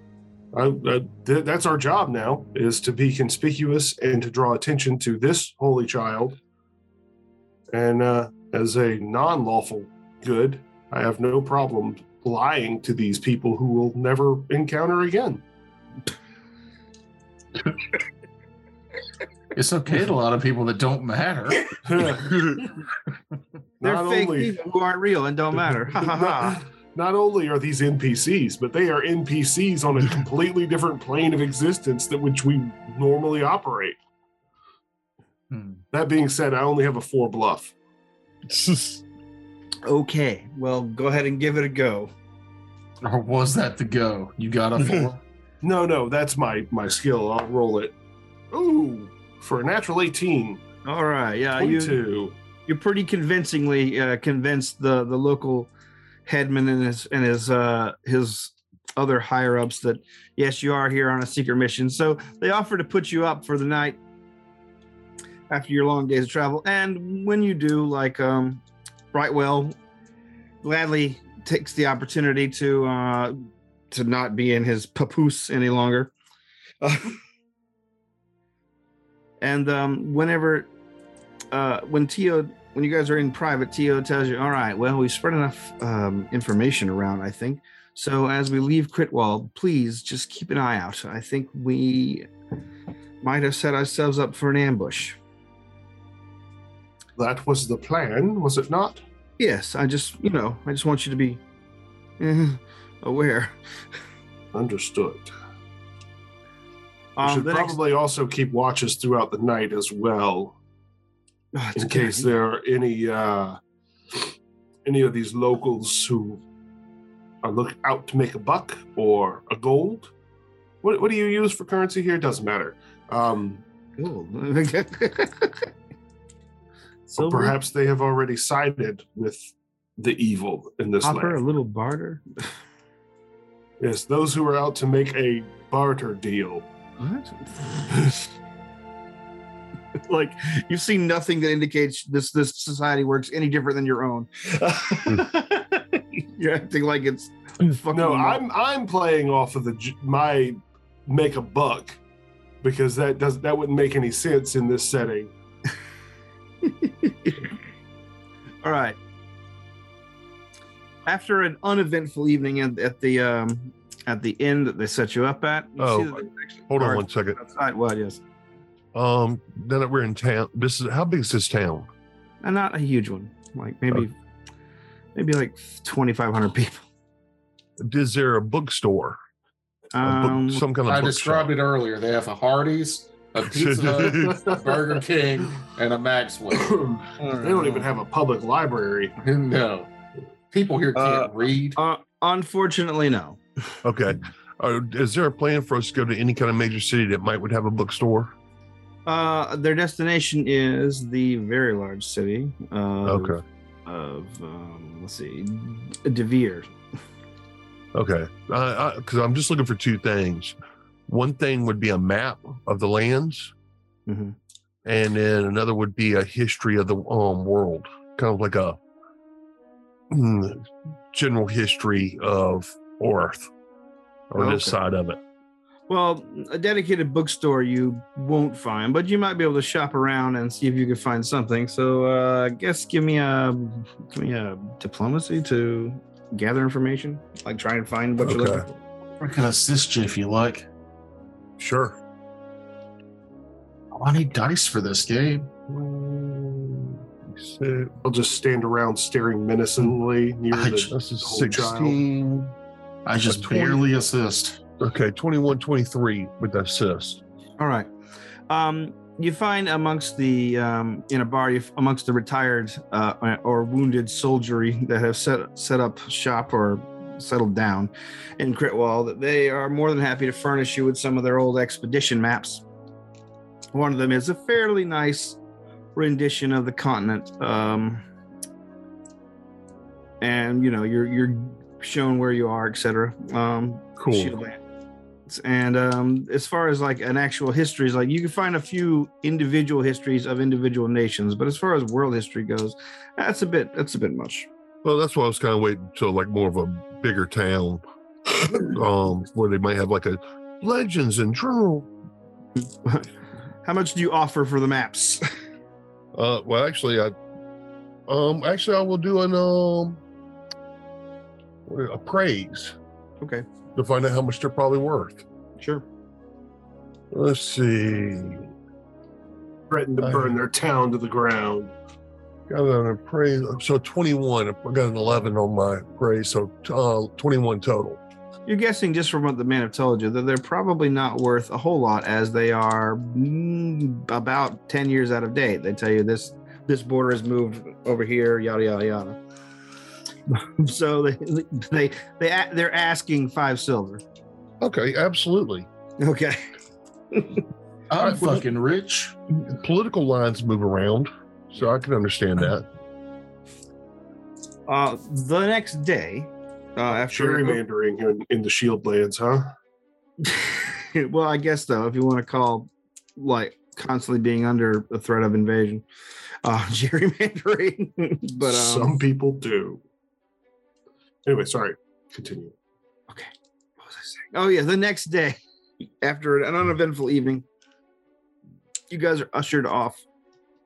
I, I, th- that's our job now is to be conspicuous and to draw attention to this holy child. And uh, as a non-lawful good, I have no problem lying to these people who will never encounter again. It's okay to a lot of people that don't matter. Not They're fake only- people who aren't real and don't matter. Ha ha ha. not only are these NPCs, but they are NPCs on a completely different plane of existence that which we normally operate. Hmm. That being said, I only have a four bluff. Okay, well, go ahead and give it a go. Or was that the go? You got a four. No, no, that's my my skill. I'll roll it. Ooh, for a natural 18, All right, yeah, you 22. you pretty convincingly uh, convinced the the local headman and his and his uh, his other higher ups that yes, you are here on a secret mission. So they offer to put you up for the night after your long days of travel, and when you do, like um, Brightwell gladly takes the opportunity to uh, to not be in his papoose any longer. and um, whenever uh, when Tio, when you guys are in private, Tio tells you, "All right, well, we've spread enough um, information around, I think. So as we leave Critwald, please just keep an eye out. I think we might have set ourselves up for an ambush." That was the plan, was it not? Yes, I just, you know, I just want you to be eh, aware. Understood. We Um, should the next- probably also keep watches throughout the night as well, Oh, it's in okay. case there are any uh, any of these locals who are look out to make a buck or a gold. What, what do you use for currency here? Doesn't matter. Um, Cool. or Silver, perhaps they have already sided with the evil in this copper, a land. little barter. Yes, those who are out to make a barter deal. What? like you've seen nothing that indicates this this society works any different than your own. You're acting like it's fucking No, I'm I'm playing off of the j- my make a buck because that does that wouldn't make any sense in this setting. All right. After an uneventful evening at, at the um, at the inn that they set you up at, you Oh, see that there's actually Hold on guards one second. Outside, well, yes, Um, now that we're in town, this is how big is this town? and not a huge one, like maybe maybe like twenty five hundred people. Is there a bookstore? A book- Um, some kind of I described it earlier. They have a Hardee's, a Pizza Hut, a Burger King, and a Maxwell. they all right. don't even have a public library. No. People here can't Uh, read. Uh, unfortunately, no. Okay. Uh, is there a plan for us to go to any kind of major city that might would have a bookstore? Uh, their destination is the very large city. Of, Okay. Of um, let's see, Devere. Okay. Because I'm just looking for two things. One thing would be a map of the lands, Mm-hmm. Mhm. and then another would be a history of the um, world, kind of like a mm, general history of Earth or this Okay. side of it. Well, a dedicated bookstore you won't find, but you might be able to shop around and see if you can find something. So, uh, I guess give me a give me a diplomacy to gather information, like try and find what you're Okay. looking for. I can assist you if you like. Sure. Oh, I need dice for this game. So I'll just stand around staring menacingly near I the. this is Whole child. 16. I just twenty. barely assist. Okay, 21 23 with the assist. All right. Um, you find amongst the um, in a bar you, amongst the retired uh, or wounded soldiery that have set set up shop or settled down in Critwall that they are more than happy to furnish you with some of their old expedition maps. One of them is a fairly nice rendition of the continent, um, and you know you're you're shown where you are, etc. Um, Cool. Shield Land. and um, as far as like an actual histories, like you can find a few individual histories of individual nations, but as far as world history goes, that's a bit that's a bit much. Well, that's why I was kind of waiting till like more of a bigger town, um, where they might have like a legends and journal. How much do you offer for the maps? Uh, well, actually, I, um, actually I will do an um, what- a praise okay, to find out how much they're probably worth. sure. Let's see. threatened to burn their town to the ground. Got an appraise. So 21. I got an 11 on my praise. So uh, 21 total. You're guessing just from what the man have told you that they're probably not worth a whole lot, as they are mm, about ten years out of date. They tell you this this border has moved over here, yada yada yada. so they they they a- they're asking five silver. Okay, absolutely. Okay. I'm Alright, well, fucking rich. Political lines move around, so I can understand that. Uh, the next day, uh, after Gerrymandering in, in the Shield lands, huh? well, I guess though, if you want to call like constantly being under the threat of invasion, uh, gerrymandering. but um, some people do. Anyway, sorry. Continue. what was I saying? Oh yeah, the next day after an uneventful evening, you guys are ushered off